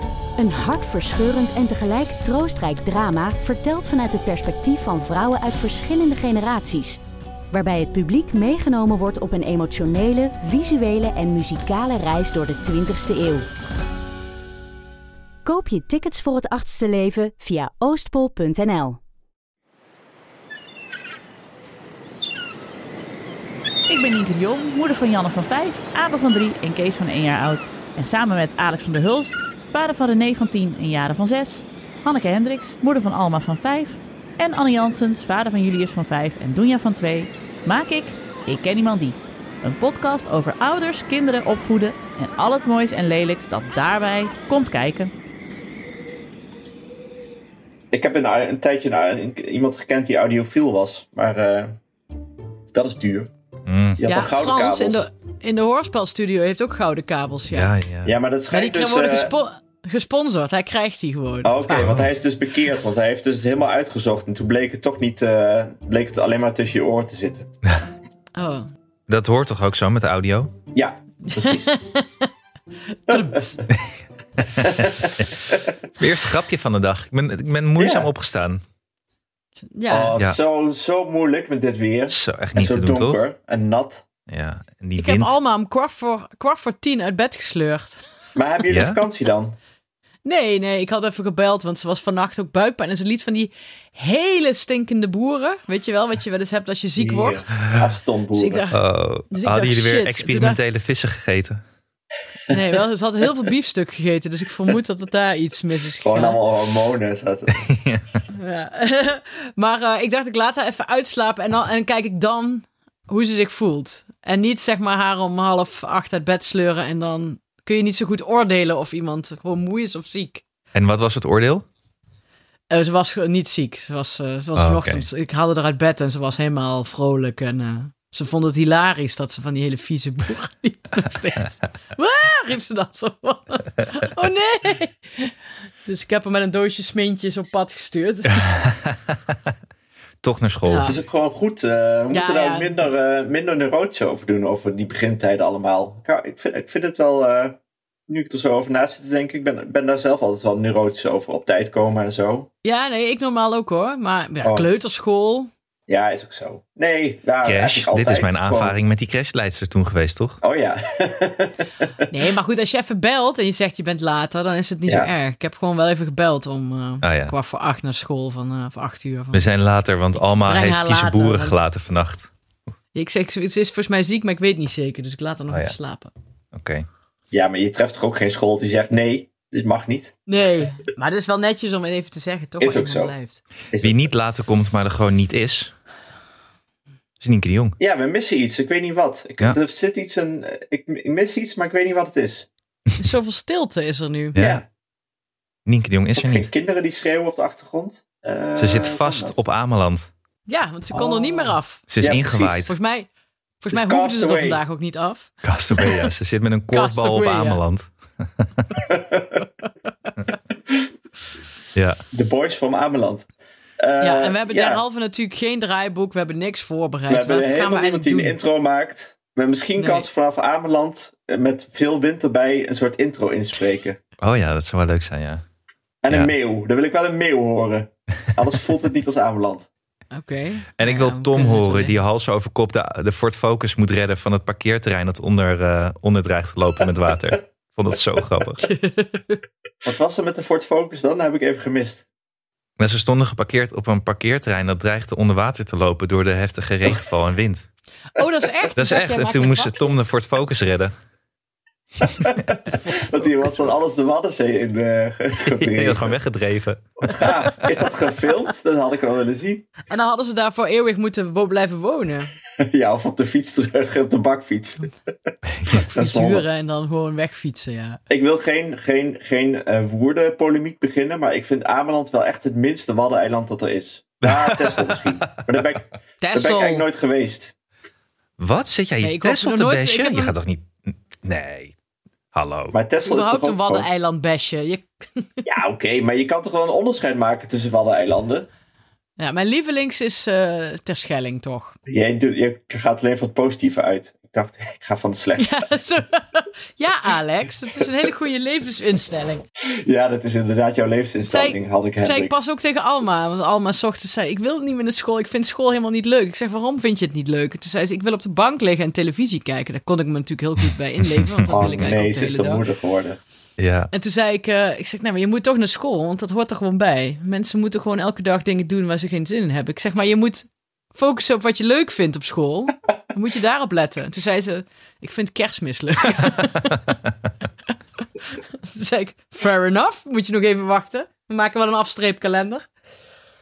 Een hartverscheurend en tegelijk troostrijk drama vertelt vanuit het perspectief van vrouwen uit verschillende generaties. Waarbij het publiek meegenomen wordt op een emotionele, visuele en muzikale reis door de 20ste eeuw. Koop je tickets voor het achtste leven via oostpol.nl. Ik ben Nienke de Jong, moeder van Janne van 5, Abel van 3 en Kees van 1 jaar oud. En samen met Alex van der Hulst, vader van René van 10 en Jaren van 6. Hanneke Hendricks, moeder van Alma van 5. En Anne Jansens, vader van Julius van 5 en Doenja van 2. Maak ik Ik Ken Iemand Die. Een podcast over ouders, kinderen, opvoeden en al het moois en lelijks dat daarbij komt kijken. Ik heb een, een tijdje nou, een- iemand gekend die audiofiel was, maar eh, dat is duur. Mm. Die had dan gouden Frans kabels. in de, in de hoorspelstudio heeft ook gouden kabels. Ja. Ja, ja. Ja, maar dat Maar schijnt die dus... worden eh, gespo- gesponsord. Hij krijgt die gewoon. oh, Oké, want hij is dus bekeerd, want hij heeft dus helemaal uitgezocht. En toen bleek het toch niet, eh, bleek het alleen maar tussen je oren te zitten. Oh. Dat hoort toch ook zo met de audio? Ja, precies. Oh, Het is mijn eerste grapje van de dag. Ik ben, ik ben moeizaam Ja. opgestaan. Ja. Oh, het Ja. is zo, zo moeilijk met dit weer. Dat is zo echt en niet zo te doen, donker toch? en nat. Ja, en die Ik heb wind. Alma om kwart voor, kwart voor tien uit bed gesleurd. Maar hebben jullie Ja? vakantie dan? Nee, nee, ik had even gebeld, want ze was vannacht ook buikpijn. En ze liet van die hele stinkende boeren. Weet je wel, wat je wel eens hebt als je ziek Hier, Ah, wordt. Dus Astonboeren. ik dacht, Oh, Dus ik hadden dacht, jullie weer shit. experimentele vissen gegeten? nee, wel, ze had heel veel biefstuk gegeten. Dus ik vermoed dat het daar iets mis is Gewoon gegaan. allemaal hormonen. zat het. Ja. maar eh, ik dacht, ik laat haar even uitslapen en, dan, en kijk ik dan hoe ze zich voelt. En niet zeg maar haar om half acht uit bed sleuren en dan kun je niet zo goed oordelen of iemand gewoon moe is of ziek. En wat was het oordeel? Eh, ze was ge- niet ziek. Ze was, eh, ze was Oh, vanochtend, ik haalde haar uit bed en ze was helemaal vrolijk en... eh, ze vond het hilarisch dat ze van die hele vieze boer liep nog steeds. Waar riep ze dat zo? Oh nee! Dus ik heb hem met een doosje smintjes op pad gestuurd. Toch naar school. Ja. Het is ook gewoon goed. eh, we moeten daar ja. ook minder, eh minder neurotisch over doen, over die begintijden allemaal. Ik, hou- ik, vind, ik vind het wel, eh, nu ik er zo over na zit te denken, ik ben, ben daar zelf altijd wel neurotisch over. Op tijd komen en zo. Ja, nee, ik normaal ook hoor. Maar ja, Oh. kleuterschool. Ja, is ook zo. Nee, ja, Crash. eigenlijk altijd. Dit is mijn Gewoon- aanvaring met die crashleidster toen geweest, toch? Oh ja. Nee, maar goed, als je even belt en je zegt je bent later, dan is het niet Ja. zo erg. Ik heb gewoon wel even gebeld om eh Ah ja. kwart voor acht naar school van, eh van acht uur. Van. We zijn later, want Alma Breng heeft haar vieze later, boeren want- gelaten vannacht. Ik zeg, ze is volgens mij ziek, maar ik weet niet zeker. Dus ik laat haar nog Oh, ja. even slapen. Oké. ja, maar je treft toch ook geen school die zegt nee, dit mag niet. Nee, maar dat is wel netjes om het even te zeggen, toch? Is als ook iemand zo. Blijft. Is Wie het- niet later komt, maar er gewoon niet is, is Nienke de Jong. Ja, we missen iets. Ik weet niet wat. Ik, Ja. Er zit iets een, ik, ik mis iets, maar ik weet niet wat het is. Dus Zoveel stilte is er nu. Ja, Nienke de Jong is er Ook geen niet. kinderen die schreeuwen op de achtergrond. Eh, Ze zit hoe vast kan op Ameland. Ja, want ze kon er niet Oh. meer af. Ze is Ja, ingewaaid. Volgens mij, volgens It's mij hoefden ze er castaway. vandaag ook niet af. Castaway, ja. Ze zit met een korfbal op Castaway, ja. Ameland. ja. dat? De Boys from Ameland. ja, Eh, en we hebben derhalve natuurlijk geen draaiboek. We hebben niks We voorbereid. hebben Wat gaan we helemaal iemand eigenlijk die doen? een intro maakt. Met misschien Nee. kans vanaf Ameland eh, met veel wind erbij een soort intro inspreken. Oh ja, dat zou wel leuk zijn, ja. En Ja. een meeuw. Daar wil ik wel een meeuw horen. Anders voelt het niet als Ameland. Oké. En ik Ja, wil we Tom kunnen het horen wel- die hals over kop de, de Ford Focus moet redden van het parkeerterrein dat onder, eh, onder dreigt te lopen met water. Ik vond dat zo grappig. Wat was er met de Ford Focus dan? Dat heb ik even gemist. Maar ze stonden geparkeerd op een parkeerterrein dat dreigde onder water te lopen door de heftige regenval en wind. Oh, dat is echt. Dat is echt. En toen moest Tom de Ford Focus redden. Want hier was dan alles de Waddenzee in eh, ge- Die werd gedreven. gewoon weggedreven. Gaaf. Is dat gefilmd? Dat had ik wel willen zien. En dan hadden ze daar voor eeuwig moeten wo- blijven wonen. Ja, of op de fiets terug, op de bakfiets. Dat is Fiets wel- huren en dan gewoon wegfietsen, ja. Ik wil geen, geen, geen eh woordenpolemiek beginnen, maar ik vind Ameland wel echt het minste waddeneiland dat er is. Ja, Texel misschien. Maar daar ben ik, daar ben ik Texel. eigenlijk nooit geweest. Wat? Zit jij Nee, je ik hoop Tessel nog te nooit- ik bashen? heb Je nog- gaat toch niet... Nee. Hallo. Maar Tesla is toch Überhaupt een ook gewoon- waddeneilandbesje. Je... Ja, oké, maar je kan toch wel een onderscheid maken tussen Waddeneilanden? Ja, mijn lievelings is eh Terschelling, toch? Jij doet, je gaat alleen van het positieve uit. Ik dacht, ik ga van het slechte. Ja, zo- ja, Alex, dat is een hele goede levensinstelling. Ja, dat is inderdaad jouw levensinstelling, had ik zei ik Hendrik. pas ook tegen Alma. Want Alma 's ochtends zei, ik wil niet meer naar school. Ik vind school helemaal niet leuk. Ik zeg, waarom vind je het niet leuk? En Toen zei ze, ik wil op de bank liggen en televisie kijken. Daar kon ik me natuurlijk heel goed bij inleven. Want dat Oh wil ik eigenlijk nee, ook ze de is hele de dag. moeder geworden. Ja. En toen zei ik, eh, ik zeg, nee, maar je moet toch naar school. Want dat hoort er gewoon bij. Mensen moeten gewoon elke dag dingen doen waar ze geen zin in hebben. Ik zeg, maar je moet focussen op wat je leuk vindt op school. Dan moet je daarop letten. En toen zei ze, ik vind kerstmis leuk. toen zei ik, fair enough. Moet je nog even wachten. We maken wel een afstreepkalender.